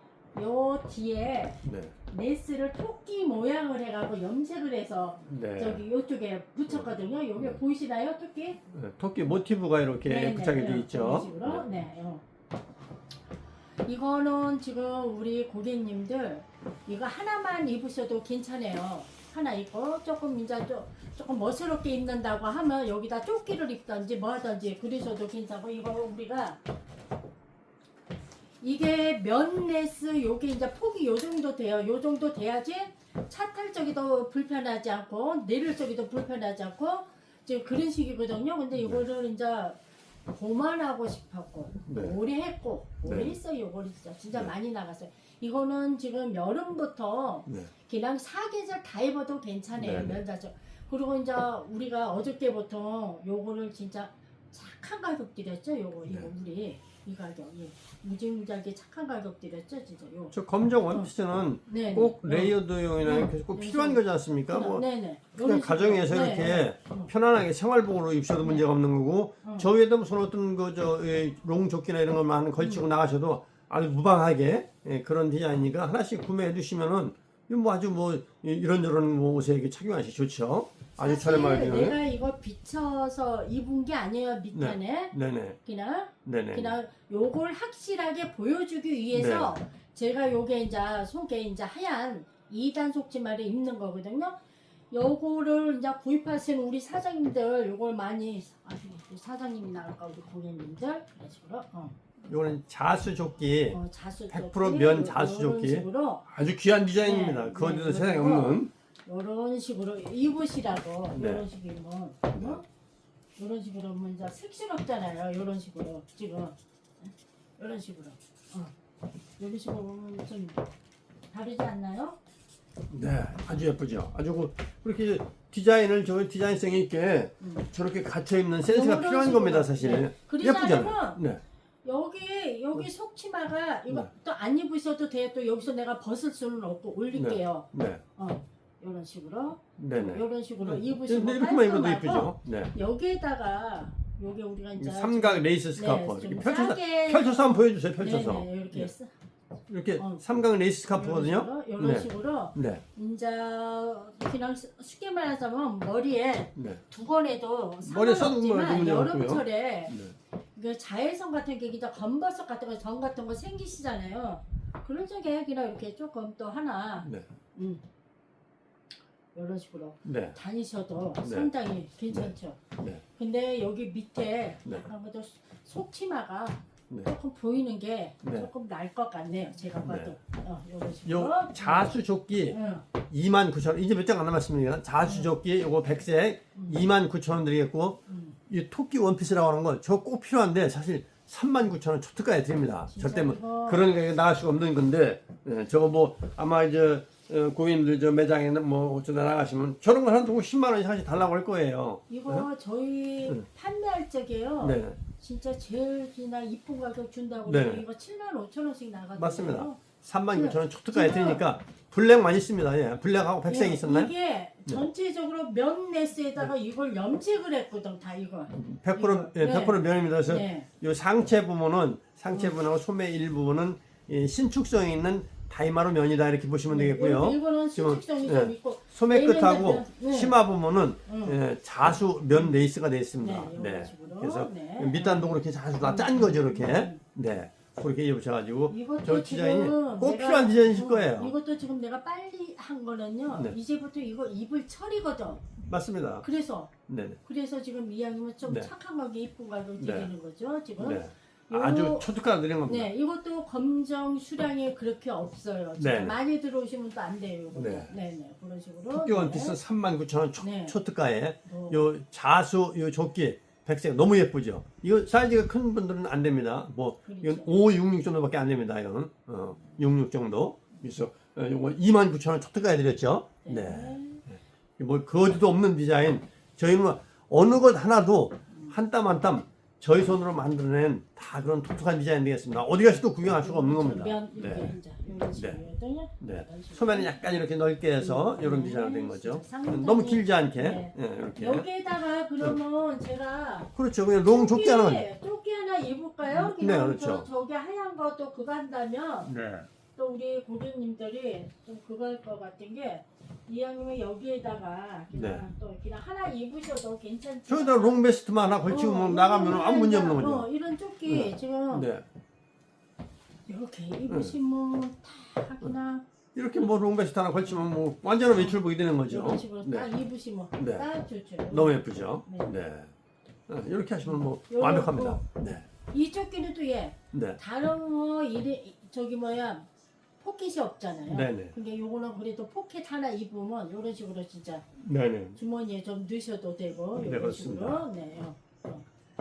요 뒤에 네. 네스를 토끼 모양을 해가지고 염색을 해서 네. 저기 요쪽에 붙였거든요. 여기 네. 보이시나요, 토끼? 네, 토끼 모티브가 이렇게 네, 부착이 네, 돼 이런 있죠. 식으로. 네. 어. 이거는 지금 우리 고객님들 이거 하나만 입으셔도 괜찮아요. 하나 입고 조금 이제 좀 조금 멋스럽게 입는다고 하면 여기다 조끼를 입든지 뭐 하든지 그러셔도 괜찮고 이거 우리가 이게 면 레스 요게 이제 폭이 요 정도 돼요. 요 정도 돼야지 차탈 적에도 불편하지 않고 내릴 적에도 불편하지 않고 지금 그런 식이거든요. 근데 이거를 이제 고만하고 싶었고 네. 오래 했고 오래 네. 했어요. 이거를 진짜 진짜 네. 많이 나갔어요. 이거는 지금 여름부터 네. 그냥 사계절 다 입어도 괜찮아요. 네, 네. 면자죠. 그리고 이제 우리가 어저께 보통 요거를 진짜 착한 가격 드렸죠. 요거 이거 네. 우리 이 가격 예. 무지무지하게 착한 가격 드렸죠. 진짜 요. 저 검정 원피스는 네. 꼭 네. 레이어드용이나 네. 이렇게 꼭 네. 필요한 거지 않습니까? 뭐 네네. 그냥 가정에서 네, 이렇게 네. 어. 편안하게 생활복으로 입셔도 네. 문제가 없는 거고 어. 저 위에다 무슨 어떤 그저롱 조끼나 이런 것만 걸치고 음. 나가셔도 아주 무방하게 예, 그런 디자인이니까 하나씩 구매해 두시면은 뭐 아주 뭐 이- 이런저런 뭐 옷에 이렇게 착용하시 좋죠. 아주 사실 저렴하게 되는. 내가 이거 비춰서 입은 게 아니에요 밑단에 네네 그냥 네네. 그냥 요걸 확실하게 보여주기 위해서 네. 제가 요게 이제 속에 이제 하얀 2단 속치마를 입는 거거든요. 요거를 이제 구입하시는 우리 사장님들 요걸 많이 아, 우리 사장님이 나갈까 우리 고객님들 그런 식으로 어, 이거는 자수 조끼 어, 자수 100%면 자수 요런 조끼. 식으로 아주 귀한 디자인입니다. 네, 그건 네, 네, 세상에 없는. 요런 식으로 입으시라고 네. 요런 식이면 어? 요런 식으로 하면 이제 색스럽잖아요. 요런 식으로 지금 요런 식으로 어. 요런 식으로 보면 좀 다르지 않나요? 네, 아주 예쁘죠. 아주 그- 그렇게 디자인을 저 디자인성 있게 음. 저렇게 갇혀 입는 센스가 요런 필요한 식으로. 겁니다, 사실. 네. 그러지 예쁘잖아요. 않으면 네, 여기 여기 속치마가 이거 네. 또 안 입으셔도 돼요. 또 여기서 내가 벗을 수는 없고 올릴게요. 네, 어. 요런 식으로 네, 네. 요런 식으로 네. 입으시면 네, 이렇게만 입어도 깔끔하고 예쁘죠. 네. 여기에다가 요게 우리가 이 이제 삼각 레이스 네, 스카프 좀 이렇게 펼쳐서 싸게 펼쳐서 한번 보여주세요. 펼쳐서 네네, 이렇게 네. 했어. 이렇게 어. 삼각 레이스 스카프거든요. 이런 식으로, 이런 네. 식으로 네, 이제 그냥 수- 쉽게 말하자면 머리에 네, 두건해도 머리에 써도 상관없지만 문제 없고요. 여름철에 네. 그 자외선 같은 게 이제 검버섯 같은 거, 전 같은 거 생기시잖아요. 그런 적에 그냥 이렇게 조금 또 하나 네, 음, 이런 식으로 네, 다니셔도 네. 상당히 괜찮죠. 네. 근데 여기 밑에 네. 아무래도 속치마가 네. 조금 보이는 게 네. 조금 날 것 같네요. 제가 봐도 어, 이런 식으로. 요 자수 조끼 응. 29,000원 이제 몇 장 안 남았습니다. 자수 조끼 요거 백색 음. 29,000원 드리겠고 음. 이 토끼 원피스라고 하는 건 저 꼭 필요한데 사실 39,000원 초특가에 드립니다. 진짜 절대 뭐 이거- 그런 게 나갈 수가 없는 건데 예, 저거 뭐 아마 이제 어, 고객님들 저 매장에 뭐 어쩌다 나가시면 저런 거 하나도 10만 원이 사실 달라고 할 거예요. 이거 저희 네. 판매할 적에요. 네, 진짜 제일 그냥 이쁜 가격 준다고 네. 이거 7만 5천 원씩 나가거든요. 맞습니다. 39,000원 초특가에 네. 지금- 드리니까 블랙 많이 있습니다. 예, 블랙하고 백색이 네, 있었나요? 이게 전체적으로 면 네스에다가 이걸 염색을 했거든 다 이거. 100% 예, 네. 100% 면입니다. 그래서 네. 요 상체 부분은 상체 부분하고 소매 일부분은 이 신축성이 있는 다이마로 면이다 이렇게 보시면 되겠고요. 네, 이거는 지금, 신축성이 네. 좀 있고. 소매 끝하고 네. 치마 부분은 응. 예, 자수 면 레이스가 되어 있습니다. 네, 이런 네. 식으로. 그래서 네. 밑단도 그렇게 자수 다짠 거죠, 이렇게. 음. 네. 그렇게 입으셔가지고 이것도 저 디자인이 지금 꼭 내가- 필요한 디자인이실 어, 거예요. 이것도 지금 내가 빨리 한 거는요. 네. 이제부터 이거 입을 철이거든. 맞습니다. 그래서 네. 그래서 지금 이왕이면 좀 네. 착한 가게 이쁜 네. 드리는 거죠. 지금. 네. 요- 아주 초특가 드린 겁니다. 네, 이것도 검정 수량이 그렇게 없어요. 지금 네. 많이 들어오시면 또 안 돼요. 이거. 네. 네, 네, 그런 식으로. 토끼 원피스 39,000원 초, 네. 초특가에 어. 요 자수 요 조끼 백색 너무 예쁘죠. 이거 사이즈가 큰 분들은 안 됩니다. 뭐 그렇죠. 이건 5, 66 정도밖에 안 됩니다. 이건 어, 66 정도. 그래서 어, 요거 29,000원 초특가 해드렸죠. 네. 네. 뭐그 어디도 없는 디자인. 저희는 어느 것 하나도 한 땀 한땀 저희 손으로 만들어낸 다 그런 독특한 디자인 되겠습니다. 어디 가서도 구경할 수가 없는 겁니다. 면 이렇게 네. 이런. 네. 이런 식으로. 소매는 약간 이렇게 넓게 해서 음. 이런 네. 디자인이 된 거죠. 상당히- 너무 길지 않게 네. 예, 이렇게. 여기에다가 그러면 제가 그렇죠. 그냥 롱 좁지 않은. 조끼, 조끼 하나 입을까요? 네, 그렇죠. 저, 저기 하얀 것도 그거 한다면 네. 또 우리 고객님들이 좀 그거 할것 같은 게 이왕이면 여기에다가 그냥 네. 또 그냥 하나 입으셔도 괜찮지. 저기다 롱 베스트만 하나 걸치고 뭐 나가면 아무 문제 없는 거죠. 어, 이런 조끼 지금 네. 이렇게 입으시면 다 그냥 이렇게 뭐 롱베스트 하나 걸치면 뭐 완전한 외출복이 되는 거죠. 이런 식으로 네. 딱 입으시면 네. 딱 좋죠. 너무 예쁘죠. 네. 네. 어, 이렇게 하시면 뭐 요거, 완벽합니다. 네. 이 조끼는 또 예. 네. 다른 뭐 이래 저기 뭐야 포켓이 없잖아요. 네네. 근데 요거는 그래도 포켓 하나 입으면 이런 식으로 진짜 네네. 주머니에 좀 넣으셔도 되고 네, 이런. 식으로 네. 어.